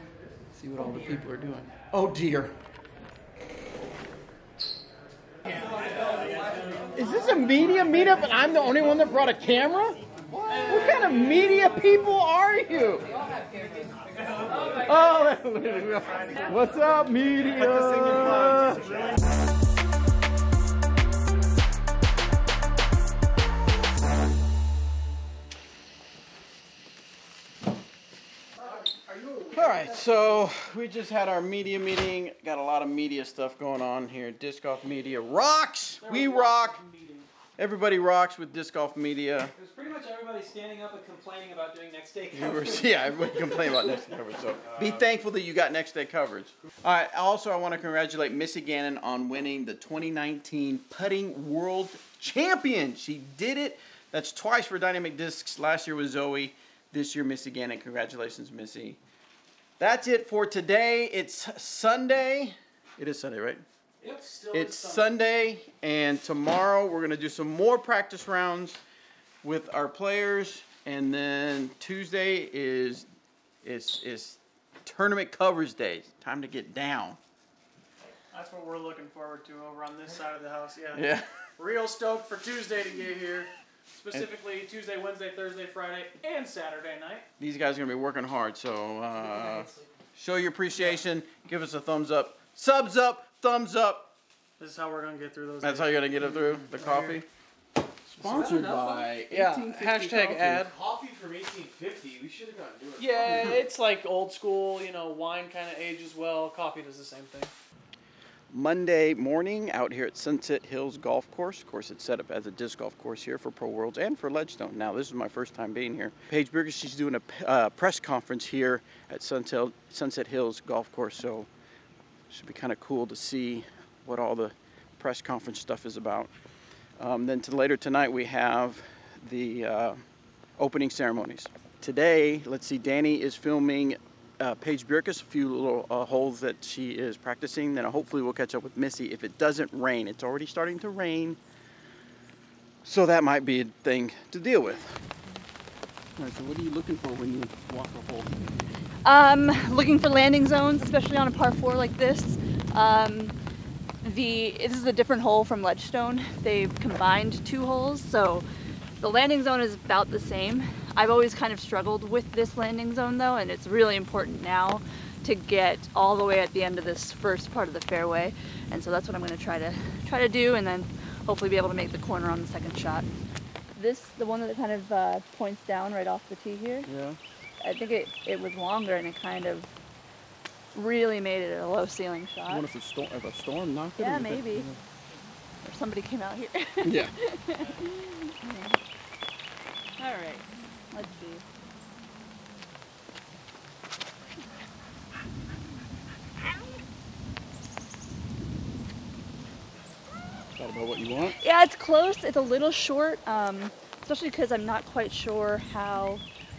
See what all the people are doing. Oh dear. Is this a media meetup and I'm the only one that brought a camera? What kind of media people are you? Oh, what's up, media? All right, so we just had our media meeting. Got a lot of media stuff going on here. Disc golf media rocks. We rock. Everybody rocks with disc golf media. It was pretty much everybody standing up and complaining about doing next day coverage. yeah, everybody complain about next day coverage. So be uh, thankful that you got next day coverage. All right. Also, I want to congratulate Missy Gannon on winning the 2019 Putting World Champion. She did it. That's twice for Dynamic Discs. Last year was Zoe. This year, Missy Gannon. Congratulations, Missy. That's it for today. It's Sunday. It is Sunday, right? Yep, still It's Sunday, and tomorrow we're going to do some more practice rounds with our players, and then Tuesday is is is tournament coverage day. Time to get down. That's what we're looking forward to over on this side of the house. Yeah. Yeah. Real stoked for Tuesday to get here. Specifically Tuesday, Wednesday, Thursday, Friday, and Saturday night. These guys are going to be working hard, so uh, show your appreciation. Give us a thumbs up, subs up, thumbs up. This is how we're gonna get through those. That's how you're going to get it through the coffee. Sponsored by Yeah, hashtag Coffee. ad. Coffee from 1850. We should have gotten to it. Yeah, it's like old school. You know, wine kind of ages well. Coffee does the same thing. Monday morning out here at Sunset Hills Golf Course. Of course, it's set up as a disc golf course here for Pro Worlds and for Ledgestone. Now, this is my first time being here. Paige Bjerkaas, she's doing a uh, press conference here at Sunset, Sunset Hills Golf Course, so should be kind of cool to see what all the press conference stuff is about. Um, then to later tonight, we have the uh, opening ceremonies. Today, let's see, Danny is filming uh, Paige a few little uh, holes that she is practicing. Then hopefully we'll catch up with Missy if it doesn't rain. It's already starting to rain. So that might be a thing to deal with. All right, so what are you looking for when you walk a hole? Um, looking for landing zones, especially on a par four like this. Um, the this is a different hole from Ledgestone. They've combined two holes, so the landing zone is about the same. I've always kind of struggled with this landing zone though, and it's really important now to get all the way at the end of this first part of the fairway. And so that's what I'm gonna try to try to do and then hopefully be able to make the corner on the second shot. This, the one that kind of uh, points down right off the tee here, Yeah. I think it, it was longer and it kind of really made it a low ceiling I shot. wonder if, storm, if a storm knocked it. Yeah, if it- maybe. Or somebody came out here. Yeah. All right, let's see. About what you want? Yeah, it's close. It's a little short, um, especially because I'm not quite sure how